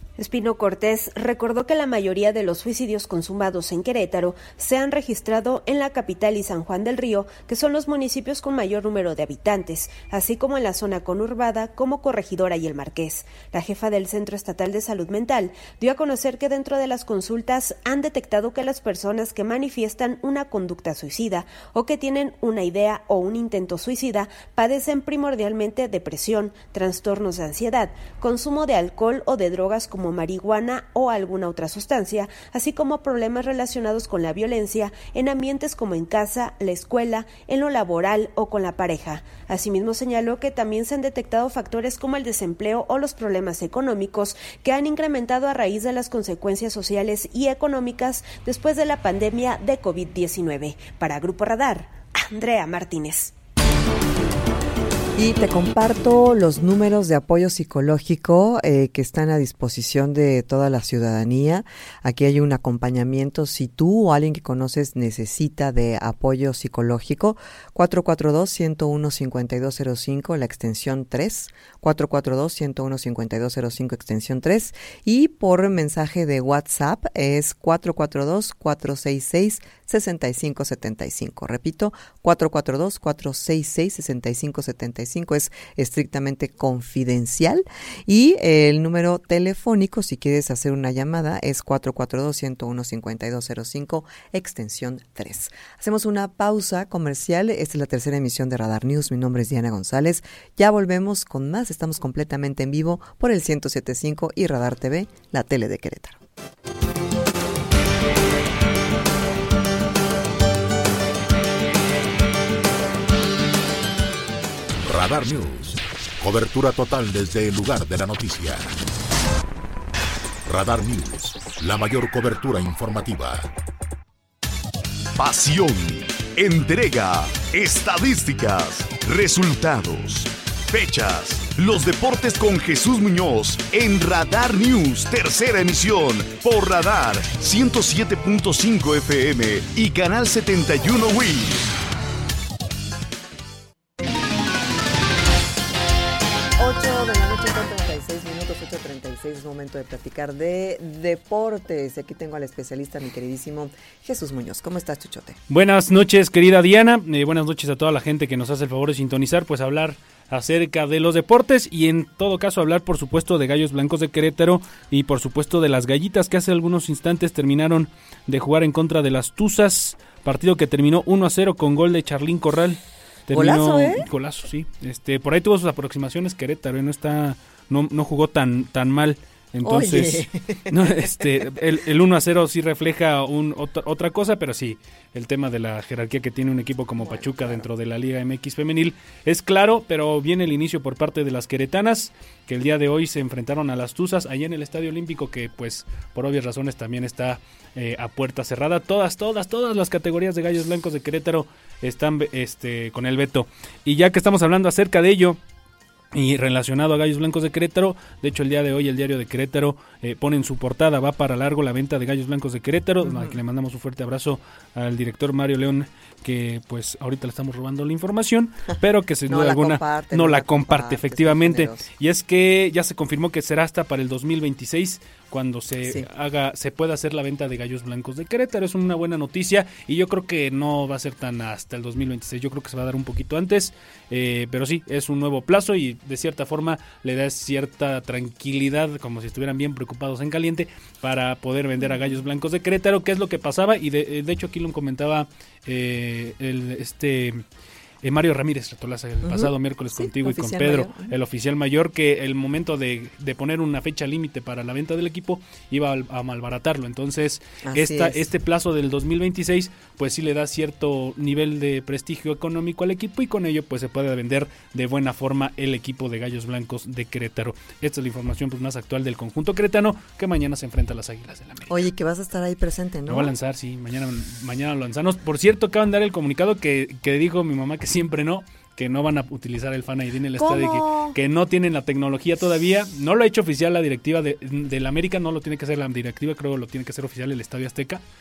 Espino Cortés recordó que la mayoría de los suicidios consumados en Querétaro se han registrado en la capital y San Juan del Río, que son los municipios con mayor número de habitantes, así como en la zona conurbada como Corregidora y el Marqués. La jefa del Centro Estatal de Salud Mental dio a conocer que dentro de las consultas han detectado que las personas que manifiestan una conducta suicida o que tienen una idea o un intento suicida padecen primordialmente depresión, trastornos de ansiedad, consumo de alcohol o de drogas como marihuana o alguna otra sustancia, así como problemas relacionados con la violencia en ambientes como en casa, la escuela, en lo laboral o con la pareja. Asimismo señaló que también se han detectado factores como el desempleo o los problemas económicos que han incrementado a raíz de las consecuencias sociales y económicas después de la pandemia de COVID-19. Para Grupo Radar, Andrea Martínez. Y te comparto los números de apoyo psicológico eh, que están a disposición de toda la ciudadanía. Aquí hay un acompañamiento si tú o alguien que conoces necesita de apoyo psicológico. 442-101-5205, la extensión 3. 442-101-5205, extensión 3. Y por mensaje de WhatsApp es 442-466-6575. Repito, 442-466-6575 es estrictamente confidencial y el número telefónico si quieres hacer una llamada es 442-101-5205 extensión 3. Hacemos una pausa comercial, esta es la tercera emisión de Radar News, mi nombre es Diana González, ya volvemos con más, estamos completamente en vivo por el 1075 y Radar TV, la tele de Querétaro. Radar News. Cobertura total desde el lugar de la noticia. Radar News. La mayor cobertura informativa. Pasión, entrega, estadísticas, resultados, fechas. Los deportes con Jesús Muñoz en Radar News, tercera emisión, por Radar 107.5 FM y Canal 71 Wii. Es momento de platicar de deportes. Aquí tengo al especialista, mi queridísimo Jesús Muñoz. ¿Cómo estás, Chuchote? Buenas noches, querida Diana. Eh, buenas noches a toda la gente que nos hace el favor de sintonizar, pues hablar acerca de los deportes y en todo caso hablar por supuesto de Gallos Blancos de Querétaro y por supuesto de las gallitas que hace algunos instantes terminaron de jugar en contra de las Tuzas, partido que terminó 1 a 0 con gol de Charlín Corral. Terminó, golazo, ¿eh? Golazo, sí. Este, por ahí tuvo sus aproximaciones Querétaro, ¿eh? no está no, no jugó tan, tan mal. Entonces, no, este, el, el 1 a 0 sí refleja un, otra, otra cosa, pero sí, el tema de la jerarquía que tiene un equipo como Pachuca dentro de la Liga MX femenil es claro, pero viene el inicio por parte de las queretanas, que el día de hoy se enfrentaron a las Tuzas allá en el Estadio Olímpico, que pues por obvias razones también está eh, a puerta cerrada. Todas, todas, todas las categorías de Gallos Blancos de Querétaro están este, con el veto. Y ya que estamos hablando acerca de ello, y relacionado a Gallos Blancos de Querétaro, de hecho el día de hoy el diario de Querétaro eh, pone en su portada, va para largo la venta de Gallos Blancos de Querétaro, a quien le mandamos un fuerte abrazo al director Mario León, que pues ahorita le estamos robando la información, pero que sin No duda alguna comparte, no no la comparte, comparte, efectivamente. Y es que ya se confirmó que será hasta para el 2026 cuando se Sí. haga se pueda hacer la venta de gallos blancos de Querétaro. Es una buena noticia y yo creo que no va a ser tan hasta el 2026. Yo creo que se va a dar un poquito antes, eh, pero sí, es un nuevo plazo y de cierta forma le da cierta tranquilidad, como si estuvieran bien preocupados en caliente, para poder vender a gallos blancos de Querétaro, que es lo que pasaba y de, de hecho aquí lo comentaba eh, el, este... eh, Mario Ramírez Retolaza el pasado miércoles Sí, contigo y con Pedro, mayor. El oficial mayor, que el momento de, de poner una fecha límite para la venta del equipo iba a, a malbaratarlo. Entonces, esta, es. este plazo del 2026, pues sí le da cierto nivel de prestigio económico al equipo y con ello pues se puede vender de buena forma el equipo de Gallos Blancos de Querétaro. Esta es la información pues, más actual del conjunto queretano que mañana se enfrenta a las Águilas de la América. Oye, que vas a estar ahí presente, Lo ¿no? va a lanzar, sí, mañana, mañana lo lanzamos. Por cierto, acaban de dar el comunicado que, que dijo mi mamá que siempre no, que no van a utilizar el Fan ID en el ¿Cómo? estadio, que, que no tienen la tecnología todavía. No lo ha hecho oficial la directiva de, del América, no lo tiene que hacer la directiva, creo que lo tiene que hacer oficial el Estadio Azteca.